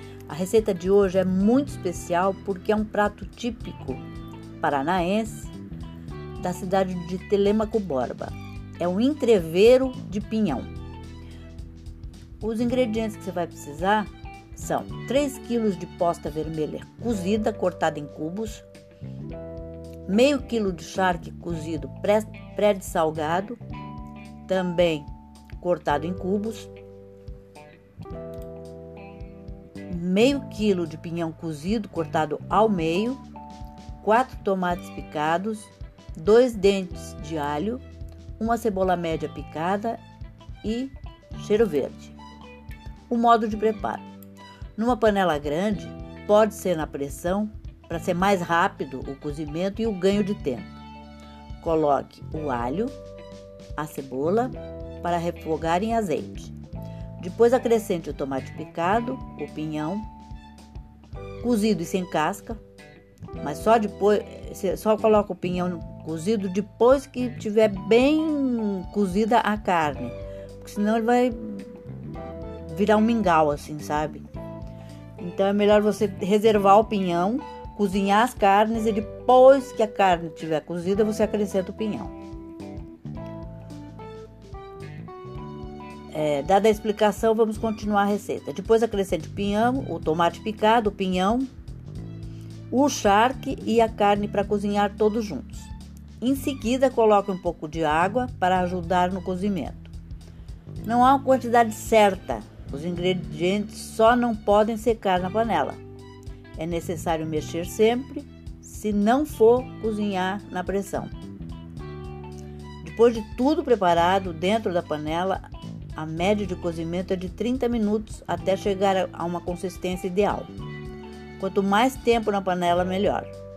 A receita de hoje é muito especial porque é um prato típico paranaense da cidade de Telêmaco Borba. É um entreveiro de pinhão. Os ingredientes que você vai precisar são 3 kg de posta vermelha cozida, cortada em cubos, meio quilo de charque cozido pré-salgado, também cortado em cubos, meio quilo de pinhão cozido cortado ao meio, quatro tomates picados, dois dentes de alho, uma cebola média picada e cheiro verde. O modo de preparo: numa panela grande, pode ser na pressão para ser mais rápido o cozimento e o ganho de tempo. Coloque o alho, a cebola para refogar em azeite. Depois acrescente o tomate picado, o pinhão, cozido e sem casca, mas só depois, só coloca o pinhão cozido depois que tiver bem cozida a carne, porque senão ele vai virar um mingau assim, sabe? Então é melhor você reservar o pinhão, cozinhar as carnes e depois que a carne estiver cozida, você acrescenta o pinhão. É, dada a explicação, vamos continuar a receita. Depois acrescente o pinhão, o tomate picado, o pinhão, o charque e a carne para cozinhar todos juntos. Em seguida, coloque um pouco de água para ajudar no cozimento. Não há uma quantidade certa, os ingredientes só não podem secar na panela. É necessário mexer sempre, se não for cozinhar na pressão. Depois de tudo preparado dentro da panela, a média de cozimento é de 30 minutos até chegar a uma consistência ideal. Quanto mais tempo na panela, melhor.